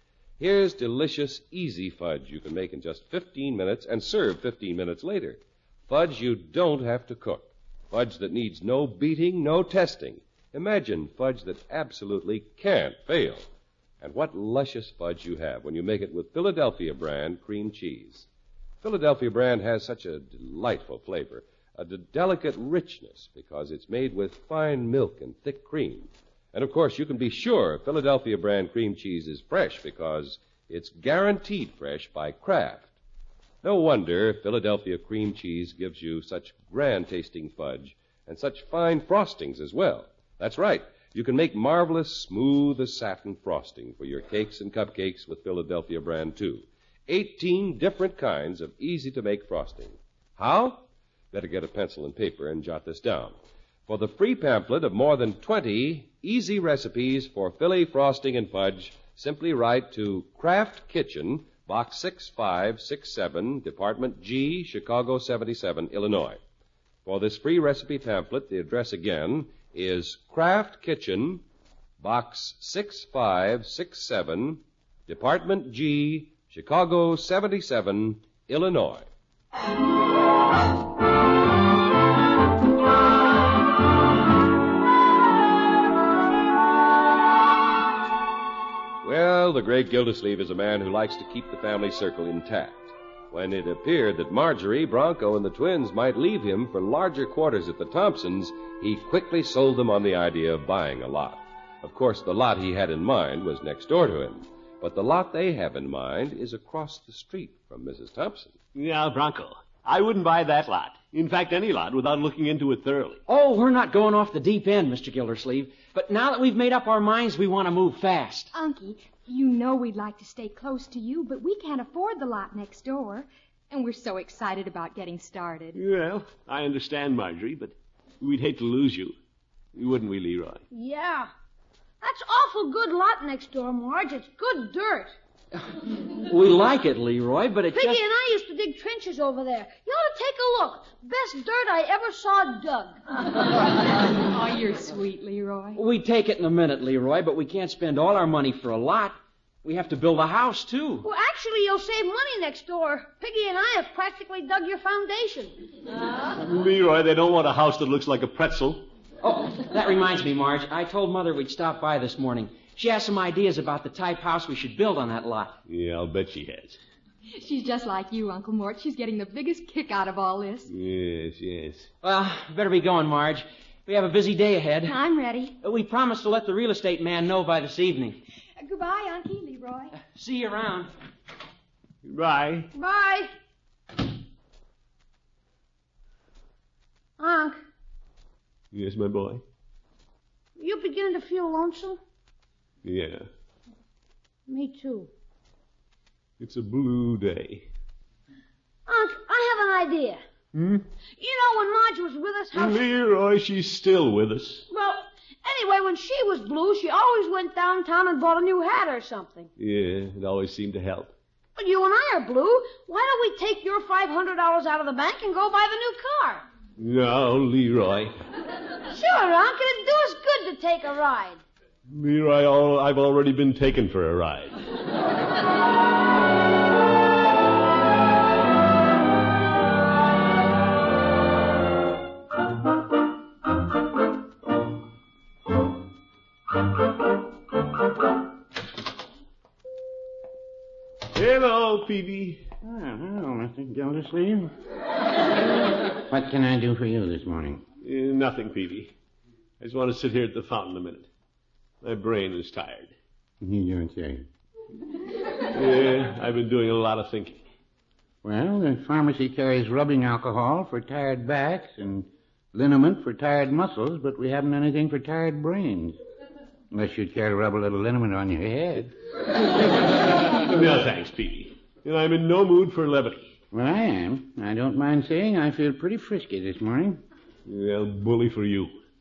Here's delicious, easy fudge you can make in just 15 minutes and serve 15 minutes later. Fudge you don't have to cook. Fudge that needs no beating, no testing. Imagine fudge that absolutely can't fail. And what luscious fudge you have when you make it with Philadelphia brand cream cheese. Philadelphia brand has such a delightful flavor, a d- delicate richness, because it's made with fine milk and thick cream. And of course, you can be sure Philadelphia brand cream cheese is fresh because it's guaranteed fresh by Kraft. No wonder Philadelphia cream cheese gives you such grand tasting fudge and such fine frostings as well. That's right. You can make marvelous smooth as satin frosting for your cakes and cupcakes with Philadelphia brand too. 18 different kinds of easy to make frosting. How? Better get a pencil and paper and jot this down. For the free pamphlet of more than 20 easy recipes for Philly frosting and fudge, simply write to Kraft Kitchen, Box 6567, Department G, Chicago 77, Illinois. For this free recipe pamphlet, the address again is Kraft Kitchen, Box 6567, Department G, Chicago 77, Illinois. Well, the great Gildersleeve is a man who likes to keep the family circle intact. When it appeared that Marjorie, Bronco, and the twins might leave him for larger quarters at the Thompsons, he quickly sold them on the idea of buying a lot. Of course, the lot he had in mind was next door to him, but the lot they have in mind is across the street from Mrs. Thompson. Now, Bronco, I wouldn't buy that lot. In fact, any lot without looking into it thoroughly. Oh, we're not going off the deep end, Mr. Gildersleeve. But now that we've made up our minds, we want to move fast. Unky, you know we'd like to stay close to you, but we can't afford the lot next door. And we're so excited about getting started. Well, I understand, Marjorie, but we'd hate to lose you. Wouldn't we, Leroy? Yeah. That's awful good lot next door, Marge. It's good dirt. We like it, Leroy, but it Piggy just. and I used to dig trenches over there. You ought to take a look. Best dirt I ever saw dug. Oh, you're sweet, Leroy. We take it in a minute, Leroy, but we can't spend all our money for a lot. We have to build a house, too. Well, actually, you'll save money next door. Piggy and I have practically dug your foundation. Leroy, they don't want a house that looks like a pretzel. Oh, that reminds me, Marge. I told Mother we'd stop by this morning. She has some ideas about the type house we should build on that lot. Yeah, I'll bet she has. She's just like you, Uncle Mort. She's getting the biggest kick out of all this. Yes, yes. Well, better be going, Marge. We have a busy day ahead. I'm ready. We promised to let the real estate man know by this evening. Uh, Goodbye, Unky Leroy. Uh, See you around. Goodbye. Bye. Unc, Yes, my boy. you beginning to feel lonesome? Yeah. Me too. It's a blue day. Unc, I have an idea. Hmm? You know when Marge was with us, how she, Leroy, she's still with us. well, anyway, when she was blue, she always went downtown and bought a new hat or something. Yeah, it always seemed to help. But you and I are blue. Why don't we take your five hundred dollars out of the bank and go buy the new car? No, Leroy. Sure, Unc, it'd do us good to take a ride. Leroy, all, I've already been taken for a ride. Hello, Peavy. Oh, hello, Mr. Gildersleeve. what can I do for you this morning? Eh, nothing, Peavy. I just want to sit here at the fountain a minute. My brain is tired. You don't say. Yeah, Eh, I've been doing a lot of thinking. Well, the pharmacy carries rubbing alcohol for tired backs and liniment for tired muscles, but we haven't anything for tired brains. Unless you'd care to rub a little liniment on your head. No thanks, Peavy. And I'm in no mood for levity. Well, I am. I don't mind saying I feel pretty frisky this morning. Well, bully for you.